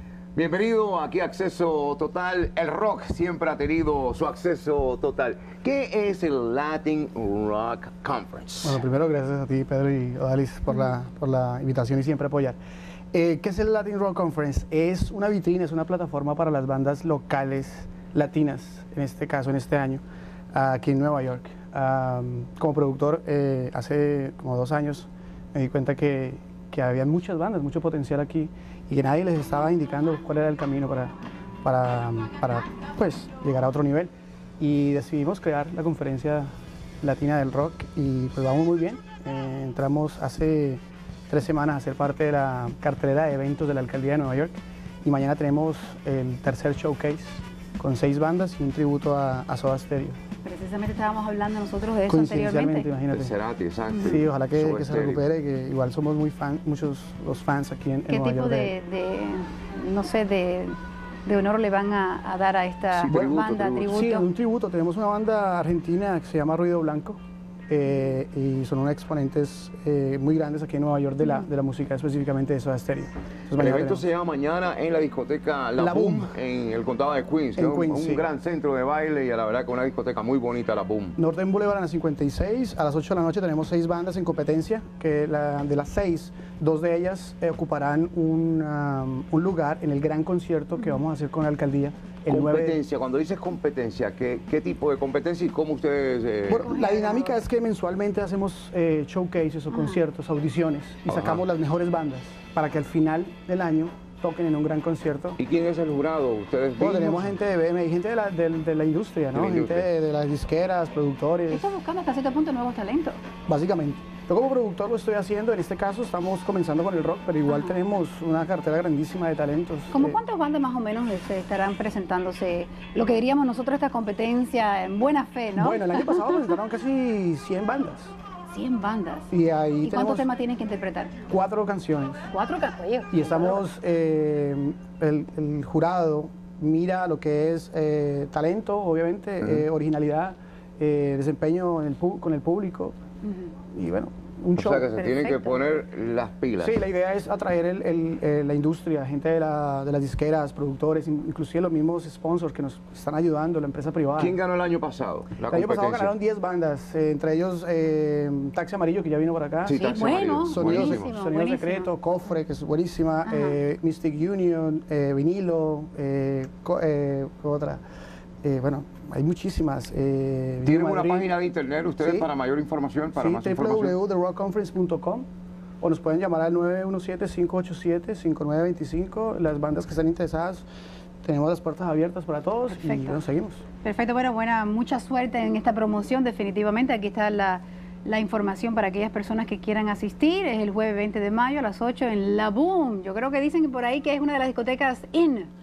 Bienvenido aquí a Acceso Total. El rock siempre ha tenido su acceso total. ¿Qué es el Latin Rock Conference? Bueno, primero gracias a ti, Pedro y Odalis, por la, por la invitación y siempre apoyar. Eh, ¿Qué es el Latin Rock Conference? Es una vitrina, es una plataforma para las bandas locales latinas, en este caso, en este año, aquí en Nueva York. como productor, eh, hace como dos años me di cuenta que, que había muchas bandas, mucho potencial aquí y que nadie les estaba indicando cuál era el camino para, para, para pues, llegar a otro nivel. Y decidimos crear la conferencia latina del rock y pues vamos muy bien. Eh, entramos hace tres semanas a ser parte de la cartelera de eventos de la Alcaldía de Nueva York y mañana tenemos el tercer showcase con seis bandas y un tributo a, a Soda Stereo. Precisamente estábamos hablando nosotros de eso anteriormente. imagínate. Cerati, exacto. Sí, ojalá que, que se recupere, que igual somos muy fan, muchos los fans aquí en, ¿Qué Nueva tipo York de, de, no sé, de, de honor le van a, a dar a esta Sí, tributo, banda, tributo. Sí, un tributo. Tenemos una banda argentina que se llama Ruido Blanco eh, y son unos exponentes eh, muy grandes aquí en Nueva York de la, de la música, específicamente de Soda Stereo. Entonces, El evento se llama mañana en la discoteca La, La Boom, Boom. en el condado de Queens, que En es un, Queens, un sí. gran centro de baile y a la verdad que una discoteca muy bonita La Boom. Northern Boulevard a las 56, a las 8 de la noche tenemos seis bandas en competencia, que la- de las seis, dos de ellas eh, ocuparán un, um, un lugar en el gran concierto que vamos a hacer con la alcaldía el 9 de- competencia, cuando dices competencia, ¿qué, qué tipo de competencia y cómo ustedes... eh, Bueno, la dinámica es que mensualmente hacemos eh, showcases o conciertos, audiciones y Ajá. sacamos las mejores bandas para que al final del año toquen en un gran concierto. ¿Y quién es el jurado? ¿Ustedes Bueno, tenemos gente de BM, gente de la, de, de la industria, ¿no? De la gente industria. de, de las disqueras, productores, Estás buscando hasta cierto punto nuevos talentos. básicamente. Yo como productor lo estoy haciendo, en este caso estamos comenzando con el rock, pero igual Ajá. tenemos una cartera grandísima de talentos. ¿Cómo Eh, cuántas bandas más o menos se estarán presentándose? Lo que diríamos nosotros esta competencia en buena fe, ¿no? Bueno, el año pasado presentaron casi 100 bandas 100 bandas. y ahí ¿Y cuántos temas tienen que interpretar? cuatro canciones. Cuatro cacuellos. Y estamos, eh, el, el jurado mira lo que es eh, talento, obviamente, eh, originalidad, eh, desempeño en el pu- con el público y bueno, un O show. sea que se tienen que Perfecto. poner las pilas. Sí, la idea es atraer el- el, eh, la industria, gente de, la- de las disqueras, productores, in- inclusive los mismos sponsors que nos están ayudando, la empresa privada. ¿Quién ganó el año pasado? La el año pasado ganaron 10 bandas, eh, entre ellos eh, Taxi Amarillo, que ya vino por acá. Sí, Sí, Taxi bueno, Amarillo. Sonidos Secreto, Cofre, que es buenísima, eh, Mystic Union, eh, Vinilo, eh, co- eh, otra. Eh, bueno, hay muchísimas. Eh, ¿Tienen una Madrid, página de internet ustedes Sí. para mayor información? Para sí, más información. www.therockconference.com o nos pueden llamar al 917-587-5925. Las bandas que están interesadas, tenemos las puertas abiertas para todos y Perfecto. bueno, seguimos. Perfecto, bueno, buena, mucha suerte en esta promoción, definitivamente. Aquí está la, la información para aquellas personas que quieran asistir. Es el jueves 20 de mayo a las 8 en La Boom. Yo creo que dicen por ahí que es una de las discotecas in.